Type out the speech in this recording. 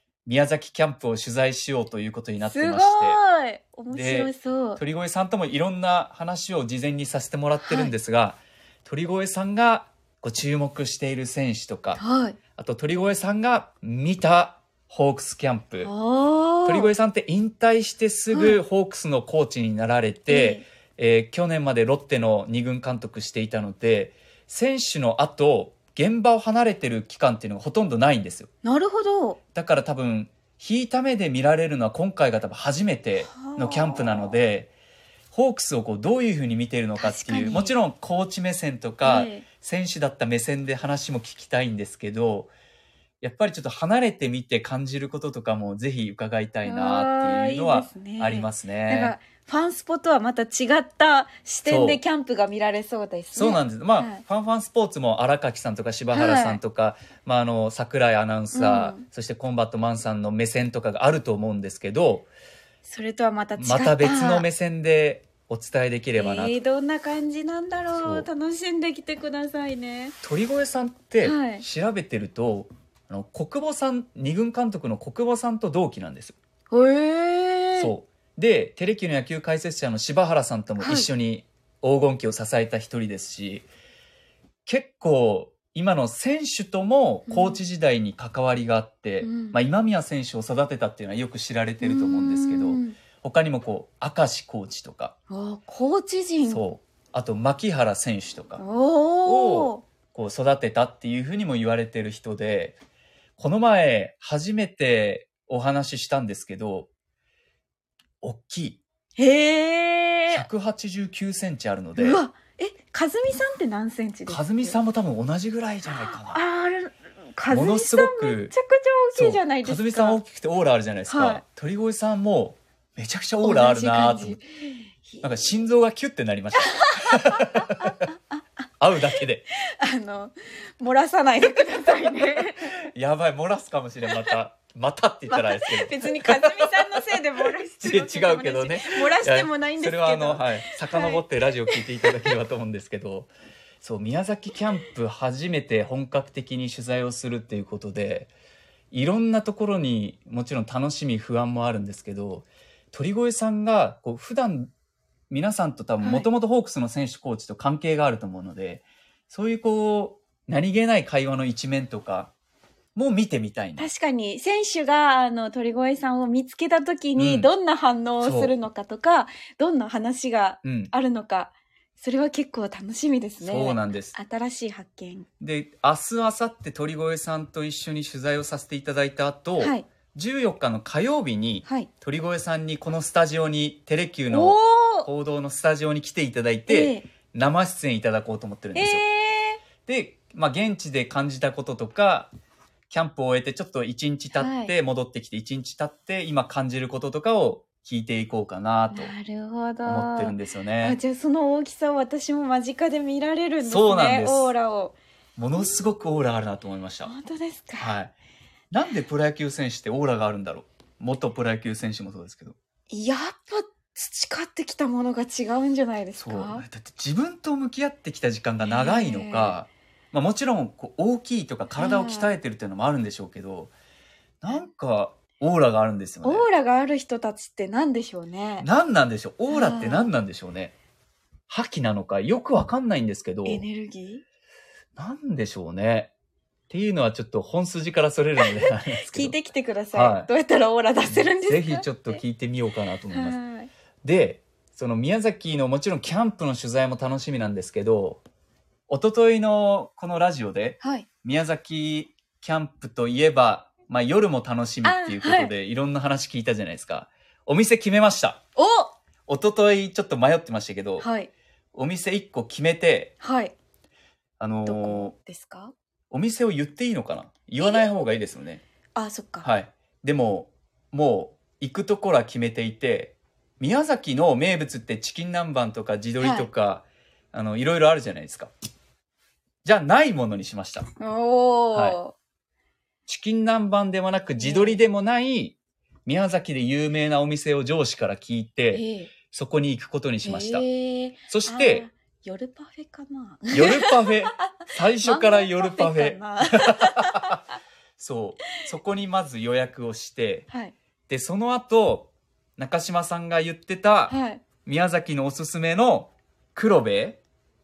宮崎キャンプを取材しようということになってすごまして、い面白そう鳥越さんともいろんな話を事前にさせてもらってるんですが、鳥越さんがこう注目している選手とか、はいあと鳥越さんが見たホークスキャンプ、おー鳥越さんって引退してすぐホークスのコーチになられて、ええー去年までロッテの2軍監督していたので選手の後現場を離れてる期間っていうのがほとんどないんですよえなるほどだから多分引いた目で見られるのは今回が多分初めてのキャンプなのでホークスをこうどういうふうに見てるのかって確いかうにもちろんコーチ目線とか、え選手だった目線で話も聞きたいんですけどやっぱりちょっと離れてみて感じることとかもぜひ伺いたえたいなっていうのはあーいいですねありますね。なんかファンスポとはまた違った視点そでうキャンプが見られそうですね。そうなんでです。まあ、はいファンファンスポーツも荒垣さんとか柴原さんとか、まあ、あの、桜井アナウンサー、うんそしてコンバットマンさんの目線とかがあると思うんですけど、す。それとはまた違った。また別の目線でお伝えできればなと。えーどんな感じなんだろうそ楽しんできてくださいね鳥越さんってはい調べてると、あの、国母さん、二軍監督の国母さんと同期なんですよ。へえそう。で、テレキューの野球解説者の柴原さんとも一緒に黄金期を支えた一人ですし、結構、今の選手ともコーチ時代に関わりがあって、うんまあ、今宮選手を育てたっていうのはよく知られてると思うんですけど、他にもこう、明石コーチとか、あコーチ陣そう、あと牧原選手とか、おおこう育てたっていうふうにも言われてる人で、この前初めてお話ししたんですけど、大きい。へえ189センチあるのでう、わえかずみさんって何センチです和美さんんも多分同じぐらいじゃないかな。ああれかずもみのさすんごめくちゃくちゃ大きいじゃないですか和美さん大きくてオーラあるじゃないですか。はい鳥越さんもめちゃくちゃオーラあるなと思って。なんか心臓がキュッてなり ました。会うだけで。あの漏らさないでくださいね やばい、漏らすかもしれん、また。またって言ったらあれです けど。別にかずみさんのせいで漏らしてるわでもないし漏らしてもないんですけどそれはあの、はい、遡ってラジオ聞いていただければと思うんですけど、 そう宮崎キャンプ初めて本格的に取材をするっていうことでいろんなところにもちろん楽しみ不安もあるんですけど鳥越さんがこう普段皆さんと多分はいもともとホークスの選手コーチと関係があると思うので、そういうこう何気ない会話の一面とかも見てみたいな。確かに選手があの鳥越さんを見つけた時うんにどんな反応をするのかとか、どんな話がうん、あるのかそれは結構楽しみですねそうなんです。新しい発見で明日明後日鳥越さんと一緒に取材をさせていただいた後、はい14日の火曜日にはい鳥越さんにこのスタジオにテレキューおのお報道のスタジオに来ていただいえて、生出演いただこうと思ってるんえですよ。えで、まあ、現地で感じたこととかキャンプを終えてちょっと1日経って戻ってきて1日経って今感じることとかを聞いていこうかなとなるほど思ってるんですよあね。じゃあその大きさを私も間近で見られるんですねそうなんですオーラをものすごくオーラあるなと思いました。本当ですか、はい。なんでプロ野球選手ってオーラがあるんだろう元プロ野球選手もそうですけど。やっぱ培ってきたものが違うんじゃないですそかう。だって自分と向き合ってきた時間が長いのか、まあもちろんこう大きいとか体を鍛えてるっていうのもあるんでしょうけど、なんかオーラがあるんですよオねー。ラがある人たちって何でしょうね何なんでしょうオーラって何なんでしょうね覇気なのかよくわかんないんですけど、エネルギなんでしょうねっていうのはちょっと本筋からそれるのでなんですーけど。 聞いてきてください、はいどうやったらオーラ出せるんですかぜひちょっと聞いてみようかなと思います。はいでその宮崎のもちろんキャンプの取材も楽しみなんですけど一昨日のこのラジオではい宮崎キャンプといえば、まあ、夜も楽しみっていうことで、い、ろんな話聞いたじゃないですかお店決めましたお一昨日ちょっと迷ってましたけど、はいお店1個決めてはいあのーどこですかお店を言っていいのかな言わない方がいいですよねあそっか、はいでももう行くところは決めていて宮崎の名物ってチキン南蛮とか地鶏とか、あのいろいろあるじゃないですかじゃないものにしましたおお、はチキン南蛮ではなく地鶏でもない宮崎で有名なお店を上司から聞いてええそこに行くことにしました、ええそしてあー夜パフェかな夜 パフェ最初から夜パフ漫ェ画パフェかなそうそこにまず予約をして はいでその後中島さんが言ってた、はい宮崎のおすすめの黒部衛